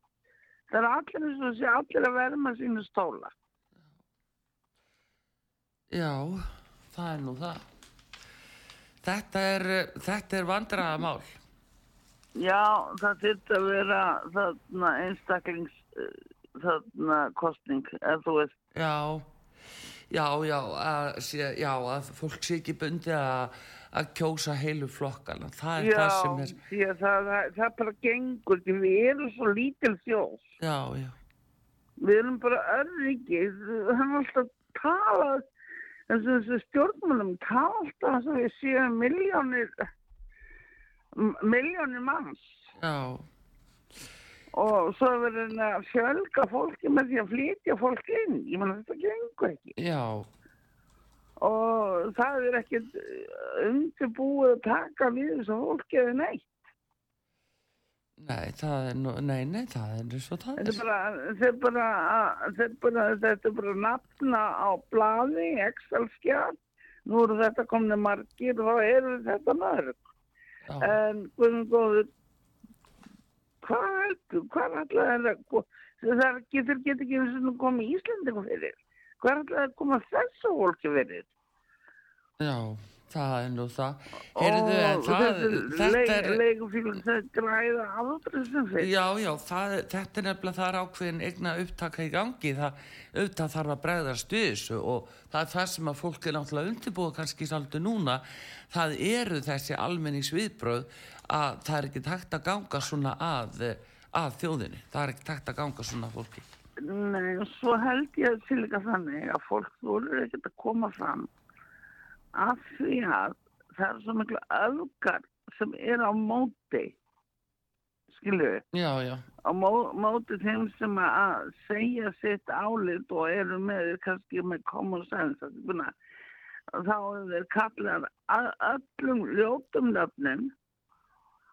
Það er allir eins og sé allir að verma sínu stóla. Já, það er nú það. Þetta er, þetta er vandræðamál. Já, það þurft að vera þarna einstaklings eh, þarna kostning, ef þú veist. Já, já, já, að, sé, já, að fólk sé ekki bundi að, að kjósa heilu flokkana. Það er Já, það sem er, að það, það, það bara gengur við erum svo lítil þjóð. já, já, Við erum bara örriki, hann er alltaf talað, eins og þessu stjórnmálum tala alltaf eins og við séum miljónir, miljónir manns. já, Og svo verður hann að fjölga fólki með því að flytja fólk inn. Ég menn þetta gengur ekki. já, Og það er ekkert undirbúið að taka við þessu fólki eða neitt. nei, það er nú, nei, nei, það er eins og það er bara, þetta er bara, þetta er bara, þetta er bara nafna á blaði, Excel-skjál. Nú eru þetta komni margir og þá eru þetta mörg. Já, En guðum góður, hvað heldur, hvað ætlaði er það, það er þeir get ekki eins og komið Íslandingum fyrir. Hvað ætlaði að koma þessu fólki fyrir? já, það er nú það. Heyrðu, en það, þetta er, Leigufílum það græða aldrei sem fyrir. Já, já, það, þetta er nefnilega það er ákveðin eigna upptaka í gangi, það auðvitað þarf að bregðast við þessu og það er það sem að fólk er náttúrulega undirbúið kannski svolítið núna, það eru þessi almenningsviðbröð að það er ekki takt að ganga svona að, að þjóðinni, það er ekki takt að ganga svona að fólki. Nei, og svo held ég til líka þannig að fólk þúlur ekkert að koma fram af því að það er svo miklu öfgar sem er á móti, skilju, Já, já, á mó, móti þeim sem að segja sitt álit og eru með kannski með common sense, er að þá eru þeir kallar öllum ljótum nöfnum